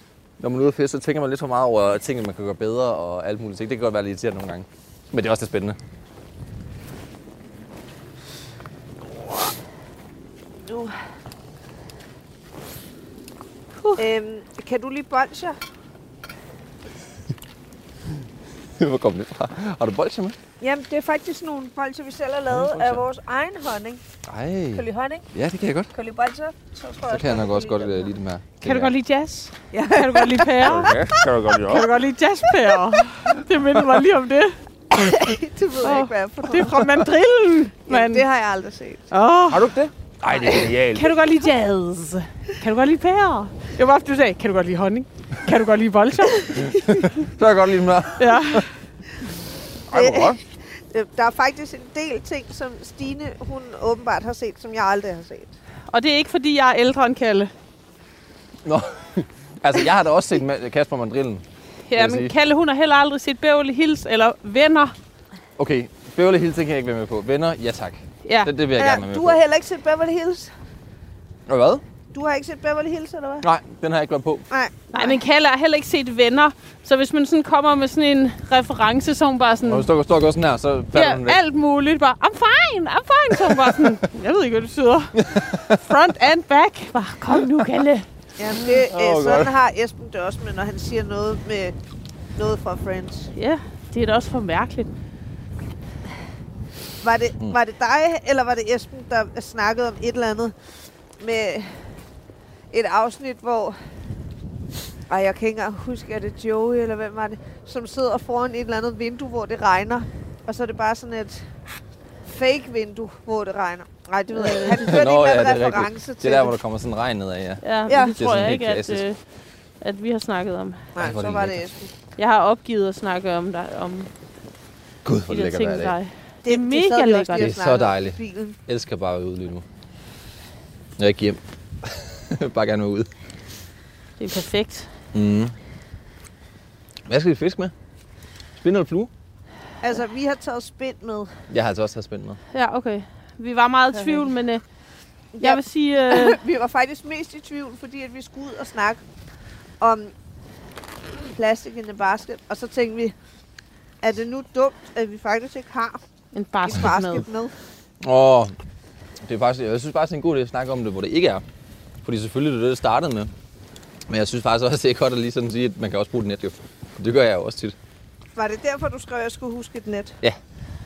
når man er ude at fiske, så tænker man lidt for meget over ting, man kan gøre bedre og alt muligt ting. Det kan godt være lidt irriterende nogle gange. Men det er også lidt spændende. Nu. Øhm, kan du lige bolcher? Hvor kom det fra? Har du bolsje med? Jamen, det er faktisk nogle bolcher, vi selv har lavet Nogle bolcher. af vores egen honning. Nej. Kan du lide honning? Ja, det kan jeg godt. Kan du lide bolcher? Så, tror Så kan jeg godt, nok du også godt den øh, her. lide dem her. Kan du godt lide jazz? Ja. Kan du godt lide pærer? Ja, kan du godt lide Kan du godt lide jazzpærer? Det minder mig lige om det. Det ved jeg Åh, ikke, hvad jeg er for noget. Det er fra mandrillen, Jamen, mand. det har jeg aldrig set. Åh, Har du ikke det? Nej, det er genialt. kan du godt lide jazz? Kan du godt lide pærer? Det var bare, fordi du sagde, kan du godt lide honning? Kan du godt lide bolcher? Så kan jeg godt lide dem her. Ja. Ej, hvor godt. Øh, Der er faktisk en del ting, som Stine, hun åbenbart har set, som jeg aldrig har set. Og det er ikke, fordi jeg er ældre end Kalle. Nå. Altså, jeg har da også set Ma- Kasper Mandrillen. Ja, jeg men sige. Kalle, hun har heller aldrig set Beverly Hills eller Venner. Okay, Beverly Hills den kan jeg ikke være med på. Venner, ja tak. Ja, Det, det vil jeg gerne være med du på. har heller ikke set Beverly Hills? Og hvad? Du har ikke set Beverly Hills, eller hvad? Nej, den har jeg ikke været på. nej, men Kalle har heller ikke set Venner. Så hvis man sådan kommer med sådan en reference, så er hun bare sådan... Når du står, står og går sådan her, så falder Ja, den væk. alt muligt. Bare, I'm fine, I'm fine. Så hun bare sådan, jeg ved ikke, hvad det betyder. Front and back. Bare, kom nu, Kalle. Jamen, det, Åh, øh, sådan godt. har Esben det også med, når han siger noget med noget fra Friends. Ja, det er da også for mærkeligt. Var det, Mm. var det dig, eller var det Esben, der snakkede om et eller andet med et afsnit, hvor... Ej, jeg kan ikke engang huske, er det Joey, eller hvem var det, som sidder foran et eller andet vindue, hvor det regner, og så er det bare sådan et fake vindue, hvor det regner. Nej, det ved jeg ikke. Han kørte Nå, Nå, ja, en det eller er anden rigtigt. reference Det er til der, hvor der kommer sådan regn ned af, ja. Ja, ja Ja. det Det er tror sådan jeg helt ikke, at, klassisk. øh, at vi har snakket om. Ej, Nej, hvor er så det var det lækkert. Esben. Jeg har opgivet at snakke om dig, om Gud, de hvor der lækkert ting hver med dag. dig. Det er mega sad vi også lækkert. lige og Det er så snakkede om i dejligt. Bilen. Jeg elsker bare at være ude lige nu. Jeg er ikke hjem. Jeg vil bare gerne være ude. Det er perfekt. Mm. Hvad skal vi fiske med? Spind eller flue? Altså, vi har taget spind med. Jeg har altså også taget spind med. Ja, okay. Vi var meget i tvivl, men øh, jeg Ja. vil sige, øh, vi var faktisk mest i tvivl, fordi at vi skulle ud og snakke om plastik in the basket, og så tænkte vi, er det nu dumt, at vi faktisk ikke har en et basket med. basket med? Åh, det er faktisk, jeg synes faktisk, det er en god idé at snakke om det, hvor det ikke er. Fordi selvfølgelig det er det, det startede med. Men jeg synes faktisk også, det er godt at lige sådan sige, at man kan også bruge et net jo. Det gør jeg jo også tit. Var det derfor, du skrev, at jeg skulle huske et net? Ja.